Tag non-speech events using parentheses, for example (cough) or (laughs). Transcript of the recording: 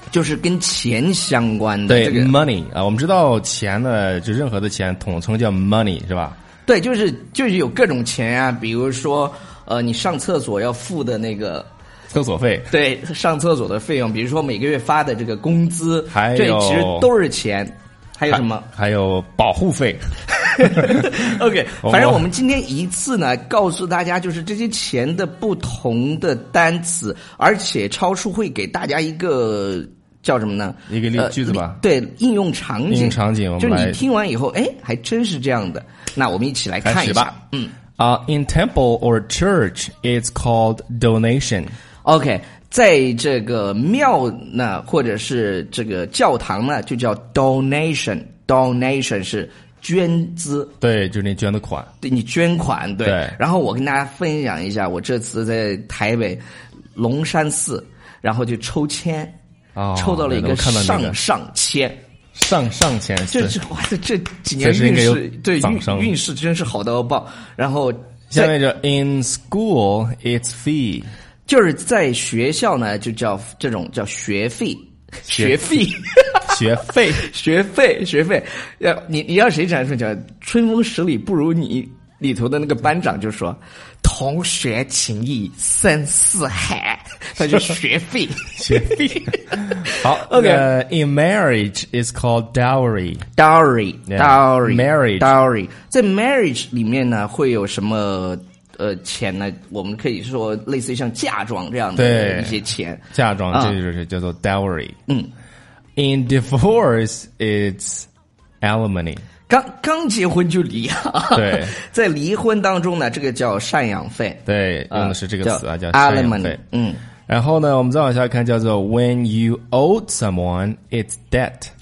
就是跟钱相关的对、嗯这个 money 啊，我们知道钱呢，就任何的钱统称叫 money 是吧？对，就是就是有各种钱啊，比如说呃，你上厕所要付的那个。厕所费，对，上厕所的费用，比如说每个月发的这个工资，还有这其实都是钱。还有什么？还？还有保护费。 (laughs) OK，我反正我们今天一次呢，告诉大家就是这些钱的不同的单词，而且超叔会给大家一个叫什么呢？一个例呃句子吧例对，应用场景。应用场景我们就是来你听完以后，哎，还真是这样的。那我们一起来看一开始下吧。嗯 Uh, in temple or church, it's called donation. ，OK，在这个庙呢，或者是这个教堂呢，就叫 donation。donation 是捐资。对，就是你捐的款。对你捐款，对。对然后我跟大家分享一下，我这次在台北龙山寺，然后就抽签，哦抽到了一我个看到那上个上签。上上千这次，这哇，这这几年确实应运该有势对掌运声运势真是好到爆。然后下在面就 in school, it's fee. 就是在学校呢，就叫这种叫学费，学学 (laughs) 费。学费学费，学费，要你你让谁展示讲《春风十里不如你》里头的那个班长就说：“同学情谊深似海。”他就学费，学费。 (laughs) 好 OK 呃 in marriage is called dowry. (laughs) dowry Yeah. dowry Marriage dowry，在 marriage 里面呢会有什么呃钱呢？我们可以说类似于像嫁妆这样的对一些钱。嫁妆啊这就是叫做 dowry。嗯，in divorce it's alimony。刚刚结婚就离啊！对， (laughs) 在离婚当中呢，这个叫赡养费。对，啊用的是这个词啊，叫赡养 alimony 费。。嗯。然后呢，我们再往下看，叫做 when you owe someone it's debt。